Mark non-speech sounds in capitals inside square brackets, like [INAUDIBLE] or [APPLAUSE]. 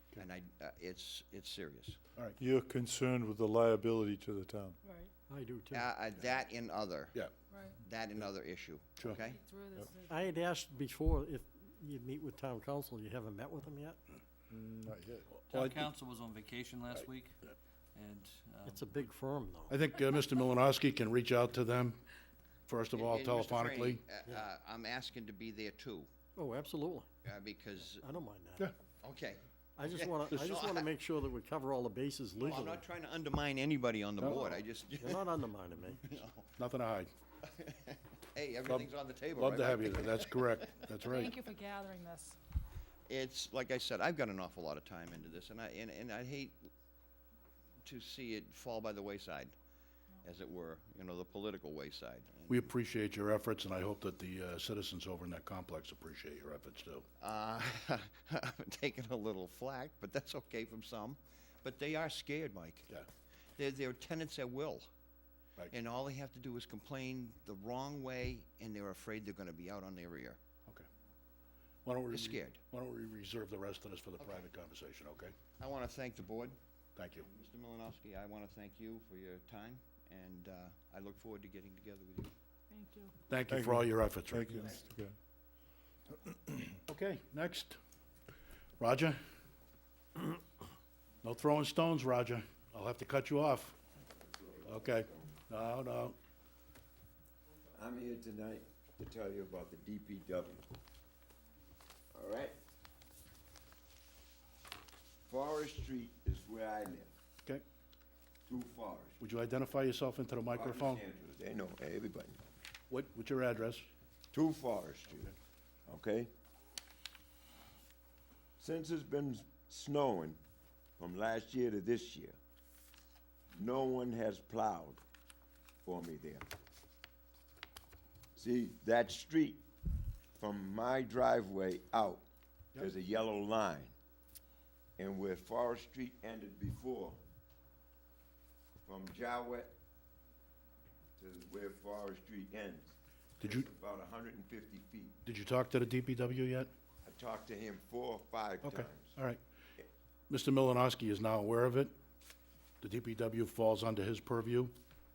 And I, uh, it's, it's serious. All right. You're concerned with the liability to the town. Right, I do too. Uh, uh, That and other, Yeah. right. that and other issue, Sure. okay? He threw this in. I had asked before if you'd meet with town council, you haven't met with them yet? Not yet. Well, I Town thi- council was on vacation last week, and, um, It's a big firm, though. I think uh, Mr. Malinowski can reach out to them, first of all, And- and Mr. telephonically. Frainie, uh, uh, I'm asking to be there too, Oh, absolutely. uh, because, I don't mind Yeah. that. okay. I just Yeah, wanna, [LAUGHS] I so just wanna I- make sure that we cover all the bases Well, I'm legally. not trying to undermine anybody on the board, I just, You're not undermining me. Nothing to hide. hey, everything's on the table. Love right, to have Mike? you there. That's correct. That's right. Thank you for gathering this. It's, like I said, I've got an awful lot of time into this, and I, and, and I hate to see it fall by the wayside, as it were, you know, the political wayside. We appreciate your efforts, and I hope that the uh, citizens over in that complex appreciate your efforts too. Uh, [LAUGHS] I've taken a little flack, but that's okay from some, but they are scared, Mike. Yeah. They're, they're tenants at will. Right. And all they have to do is complain the wrong way, and they're afraid they're gonna be out on their ear. Okay. Why don't we? They're re- scared. Why don't we reserve the rest of this for the private conversation, okay? I wanna thank the board, Thank you. Mr. Malinowski, I wanna thank you for your time, and, uh, I look forward to getting together with you. Thank you. Thank you Thank for you. all your efforts, Rick. Thank you, Mr. Chair. Okay, next. Roger? No throwing stones, Roger. I'll have to cut you off. Okay. No, no. I'm here tonight to tell you about the DPW. All right? Forest Street is where I live, Okay. through Forest. Would you identify yourself into the microphone? They know, everybody. What, what's your address? Two Forest Street, okay? Since it's been snowing from last year to this year, no one has plowed for me there. See, that street from my driveway out, there's a yellow line. And where Forest Street ended before, from Jowett to where Forest Street ends, Did you, it's About hundred and fifty feet. did you talk to the DPW yet? I talked to him four or five Okay, times. all right. Mr. Malinowski is now aware of it. The DPW falls under his purview.